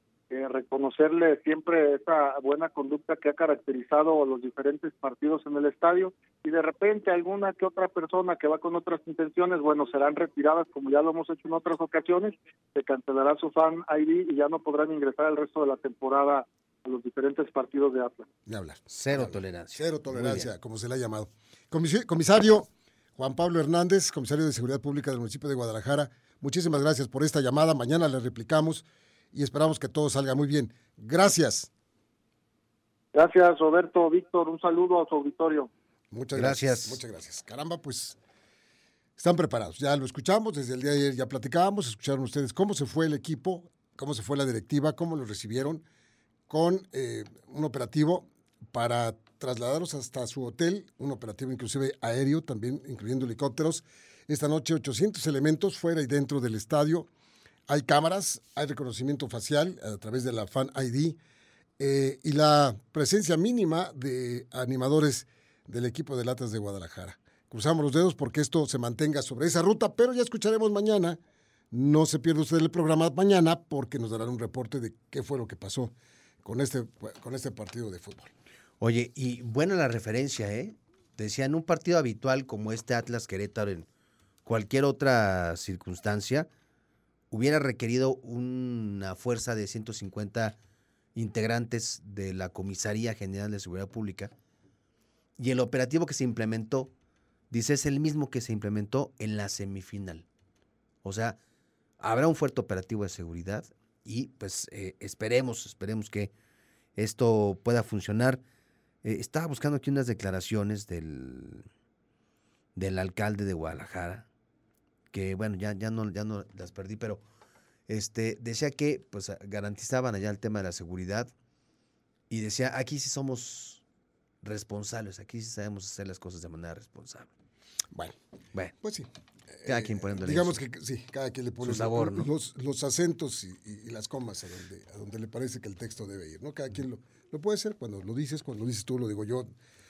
eh, reconocerle siempre esa buena conducta que ha caracterizado los diferentes partidos en el estadio y de repente alguna que otra persona que va con otras intenciones, bueno, serán retiradas como ya lo hemos hecho en otras ocasiones, se cancelará su fan ID y ya no podrán ingresar el resto de la temporada a los diferentes partidos de Atlas. Ni hablar. Cero tolerancia. Cero tolerancia, como se le ha llamado. Comisario Juan Pablo Hernández, comisario de Seguridad Pública del municipio de Guadalajara, muchísimas gracias por esta llamada. Mañana le replicamos y esperamos que todo salga muy bien. Gracias. Gracias, Roberto, Víctor, un saludo a su auditorio. Muchas gracias. Muchas gracias. Caramba, pues están preparados. Ya lo escuchamos, desde el día de ayer ya platicábamos, escucharon ustedes cómo se fue el equipo, cómo se fue la directiva, cómo lo recibieron con eh, un operativo para trasladarlos hasta su hotel, un operativo inclusive aéreo, también incluyendo helicópteros. Esta noche 800 elementos fuera y dentro del estadio hay cámaras, hay reconocimiento facial a través de la Fan ID eh, y la presencia mínima de animadores del equipo de latas de Guadalajara. Cruzamos los dedos porque esto se mantenga sobre esa ruta, pero ya escucharemos mañana. No se pierda usted el programa mañana porque nos darán un reporte de qué fue lo que pasó con este, con este partido de fútbol. Oye, y buena la referencia, ¿eh? Decía, en un partido habitual como este Atlas Querétaro, en cualquier otra circunstancia, hubiera requerido una fuerza de 150 integrantes de la Comisaría General de Seguridad Pública y el operativo que se implementó, dice, es el mismo que se implementó en la semifinal. O sea, habrá un fuerte operativo de seguridad y pues eh, esperemos, esperemos que esto pueda funcionar. Eh, estaba buscando aquí unas declaraciones del, del alcalde de Guadalajara, que bueno, ya, ya, no, ya no las perdí, pero este, decía que pues, garantizaban allá el tema de la seguridad y decía, aquí sí somos responsables, aquí sí sabemos hacer las cosas de manera responsable. Bueno, Bueno, pues sí. cada Eh, quien poniéndole Digamos su- que sí, cada quien le pone su sabor, los, ¿no? los, los acentos y, y- y las comas a donde, a donde le parece que el texto debe ir, ¿no? Cada quien lo, lo puede hacer cuando lo dices, cuando lo dices tú, lo digo yo,